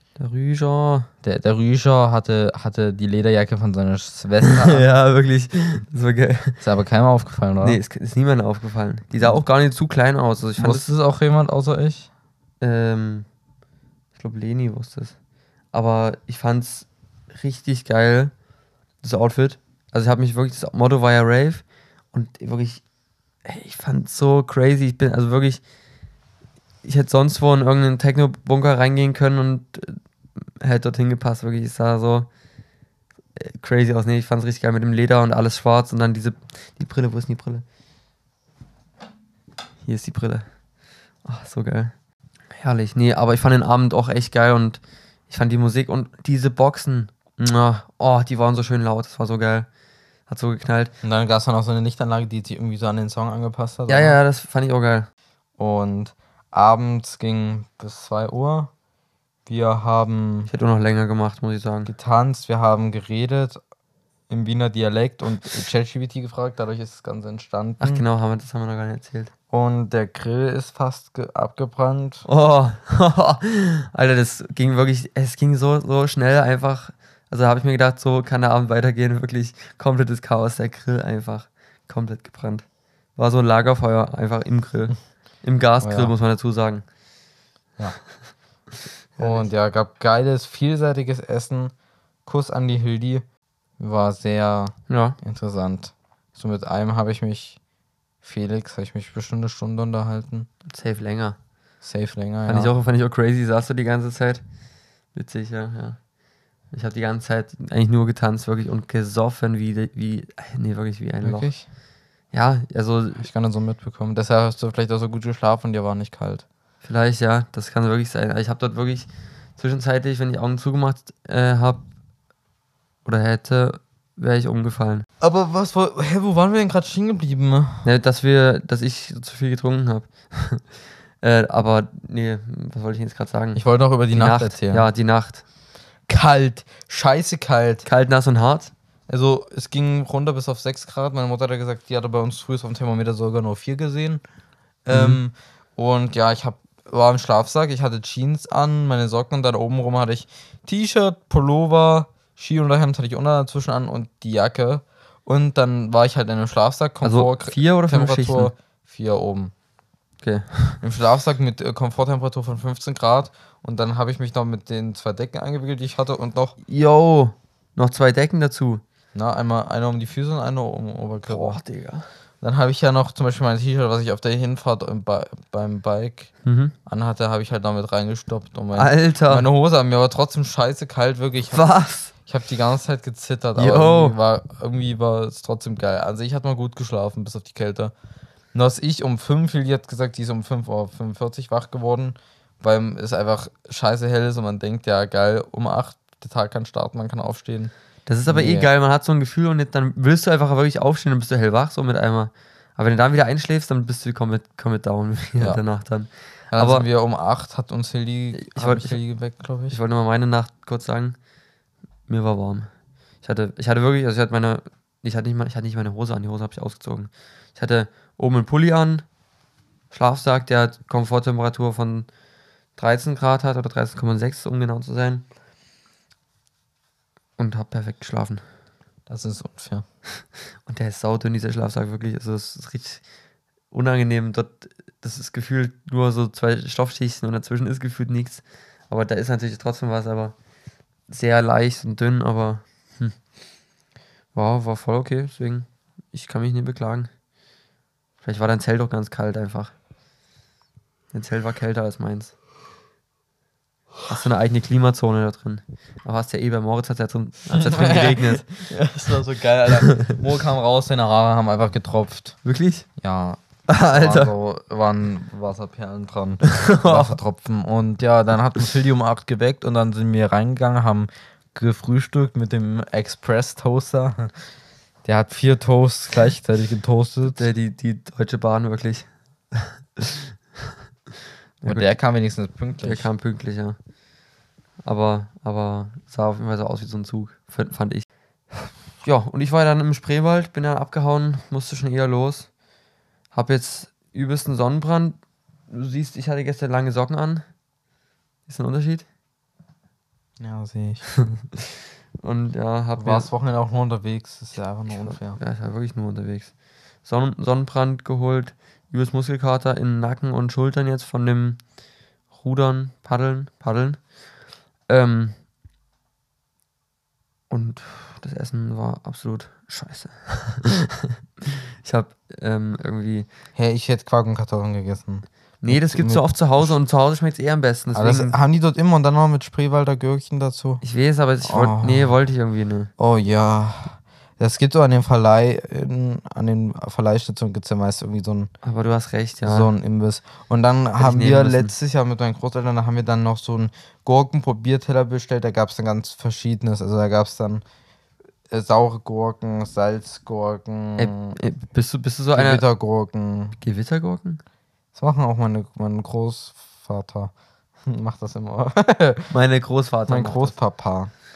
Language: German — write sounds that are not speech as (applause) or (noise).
Der Rüger. Der, der Rüger hatte, hatte die Lederjacke von seiner Schwester. (laughs) ja, wirklich. Das war geil. Ist aber keinem aufgefallen, oder? Nee, ist, ist niemandem aufgefallen. Die sah auch gar nicht zu klein aus. Also ich fand Wusste es auch jemand außer ich? Ähm, ich glaube, Leni wusste es. Aber ich fand's richtig geil, das Outfit. Also ich habe mich wirklich, das Motto war ja Rave. Und wirklich, ich fand's so crazy. Ich bin also wirklich, ich hätte sonst wo in irgendeinen Techno-Bunker reingehen können und äh, hätte dorthin gepasst. Wirklich, es sah so äh, crazy aus. Nee, ich fand's richtig geil mit dem Leder und alles schwarz und dann diese, die Brille, wo ist denn die Brille? Hier ist die Brille. Ach, so geil. Herrlich. Nee, aber ich fand den Abend auch echt geil und ich fand die Musik und diese Boxen, mua, oh, die waren so schön laut. Das war so geil. Hat so geknallt. Und dann gab es dann auch so eine Lichtanlage, die sich irgendwie so an den Song angepasst hat. Ja, oder? ja, das fand ich auch geil. Und abends ging bis 2 Uhr. Wir haben Ich hätte auch noch länger gemacht, muss ich sagen. getanzt, wir haben geredet im Wiener Dialekt und ChatGPT gefragt, dadurch ist das Ganze entstanden. Ach genau, haben wir, das haben wir noch gar nicht erzählt. Und der Grill ist fast ge- abgebrannt. Oh, (laughs) Alter, das ging wirklich, es ging so, so schnell einfach. Also habe ich mir gedacht, so kann der Abend weitergehen. Wirklich komplettes Chaos, der Grill einfach komplett gebrannt. war so ein Lagerfeuer einfach im Grill. Im Gasgrill, Oh ja. muss man dazu sagen. (laughs) Und ja, gab geiles, vielseitiges Essen. Kuss an die Hildi. War sehr Ja, interessant. So mit einem habe ich mich, Felix, habe ich mich bestimmt eine Stunde unterhalten. safe länger. Safe länger. Fand, ja. ich auch, fand ich auch crazy, saß du die ganze Zeit. Witzig, ja, ja. Ich habe die ganze Zeit eigentlich nur getanzt, wirklich, und gesoffen wie, wie nee, wirklich wie ein Loch. Wirklich? Ja, also ich gar nicht so mitbekommen. Deshalb hast du vielleicht auch so gut geschlafen und dir war nicht kalt. vielleicht, ja, das kann wirklich sein. Ich habe dort wirklich zwischenzeitlich, wenn ich Augen zugemacht äh, habe oder hätte, wäre ich umgefallen. Aber was, wo, hä, wo waren wir denn gerade stehen geblieben? Ne, dass wir, dass ich zu viel getrunken habe. (laughs) äh, aber nee, was wollte ich jetzt gerade sagen? Ich wollte noch über die, Nacht, erzählen. Ja, die Nacht. Kalt. Scheiße kalt. Kalt, nass und hart. Also es ging runter bis auf 6 Grad. Meine Mutter hat gesagt, die hatte bei uns früh auf dem Thermometer sogar nur 4 gesehen. Ähm, und ja, ich hab, war im Schlafsack, ich hatte Jeans an, meine Socken und dann oben rum hatte ich T-Shirt, Pullover, Skiunterhemd hatte ich unter dazwischen an und die Jacke. Und dann war ich halt in einem Schlafsack, Also Komfort, vier oder fünf Temperatur Schichten? 4 oben. Okay. Im Schlafsack mit äh, Komforttemperatur von 15 Grad und dann habe ich mich noch mit den zwei Decken eingewickelt, die ich hatte und noch, Yo, noch zwei Decken dazu. na, einmal eine um die Füße und eine um den Oberkörper. Digga. Dann habe ich ja noch zum Beispiel mein T-Shirt, was ich auf der Hinfahrt Bi beim Bike Mhm. anhatte, habe ich halt damit reingestoppt. Und mein, Alter. meine Hose an mir war trotzdem scheiße kalt, wirklich. Ich hab, Was? ich habe die ganze Zeit gezittert, Yo. aber irgendwie war, irgendwie war es trotzdem geil. Also ich hatte mal gut geschlafen, bis auf die Kälte. Nur dass ich um 5, Lili hat gesagt, die ist um 5.45 Uhr wach geworden, weil es einfach scheiße hell ist und man denkt, ja geil, um 8 der Tag kann starten, man kann aufstehen. Das ist aber eh Nee. geil, man hat so ein Gefühl und dann willst du einfach wirklich aufstehen und bist du hellwach, so mit einmal. Aber wenn du dann wieder einschläfst, dann bist du komplett, komplett down (laughs) Ja. danach dann. Dann Aber- sind wir um 8, hat uns Hildi, Ich hab wollt- mich Hildi geweckt, glaube ich. Ich wollte nur mal meine Nacht kurz sagen. Mir war warm. Ich hatte, ich hatte wirklich, also ich hatte meine, ich hatte nicht, mal, ich hatte nicht meine Hose an, die Hose habe ich ausgezogen. Ich hatte oben einen Pulli an, Schlafsack, der hat Komforttemperatur von 13 Grad hat oder 13,6, um genau zu sein. Und habe perfekt geschlafen. Das ist unfair. (laughs) Und der ist saudünn, dieser Schlafsack, wirklich. Also es ist richtig unangenehm. Dort, das ist gefühlt nur so zwei Stoffschichten und dazwischen ist gefühlt nichts. Aber da ist natürlich trotzdem was, aber sehr leicht und dünn, aber hm. war, war voll okay, deswegen, ich kann mich nicht beklagen. Vielleicht war dein Zelt doch ganz kalt einfach. Dein Zelt war kälter als meins. Hast du eine eigene Klimazone da drin? Aber hast ja eh bei Moritz hat ja drin, hat's ja drin (laughs) geregnet. Ja, das war so geil, Alter. Mo kam raus, seine Haare haben einfach getropft. Wirklich? Ja, (laughs) Alter. War so, waren Wasserperlen dran, (laughs) Wassertropfen. Und ja, dann hat uns Hildi um 8 geweckt und dann sind wir reingegangen, haben gefrühstückt mit dem Express-Toaster. Der hat vier Toasts gleichzeitig getoastet. Der, die, die Deutsche Bahn wirklich. Und der kam wenigstens Der pünktlich. kam pünktlich, ja. Aber, aber sah auf jeden Fall so aus wie so ein Zug, fand ich. Ja, und ich war dann im Spreewald, bin dann abgehauen, musste schon eher los. Hab jetzt übelsten Sonnenbrand. Du siehst, ich hatte gestern lange Socken an. Ist ein Unterschied. Ja, sehe ich. (laughs) Und ja, hab Du mir. warst Wochenende auch nur unterwegs. Das ist ja einfach nur unfair. Ja, ich war wirklich nur unterwegs. Sonnen Sonnenbrand geholt, übelst Muskelkater in Nacken und Schultern jetzt von dem Rudern, Paddeln, Paddeln. Ähm, und das Essen war absolut scheiße. (laughs) ich habe ähm, irgendwie. Hey, ich hätte Quark und Kartoffeln gegessen. Nee, das gibt's so oft zu Hause und zu Hause schmeckt es eher am besten. Aber das haben die dort immer und dann noch mit Spreewalder Gürkchen dazu. ich weiß, aber ich wollt, Oh. nee, wollte ich irgendwie nicht. Oh ja. Das gibt so an den Verleih, in, an den Verleihstationen gibt es ja meist irgendwie so ein, Aber du hast recht, ja. so ein Imbiss. Und dann ich haben wir müssen. letztes Jahr mit meinen Großeltern, da haben wir dann noch so einen Gurkenprobierteller bestellt. Da gab es dann ganz verschiedenes. Also da gab es dann äh, saure Gurken, Salzgurken, Ey, ey, bist, du, bist du so einer. Gewittergurken. Gewittergurken? Das machen auch meine, mein Großvater. (laughs) Macht das immer. Meine (laughs) Großvater. mein macht das.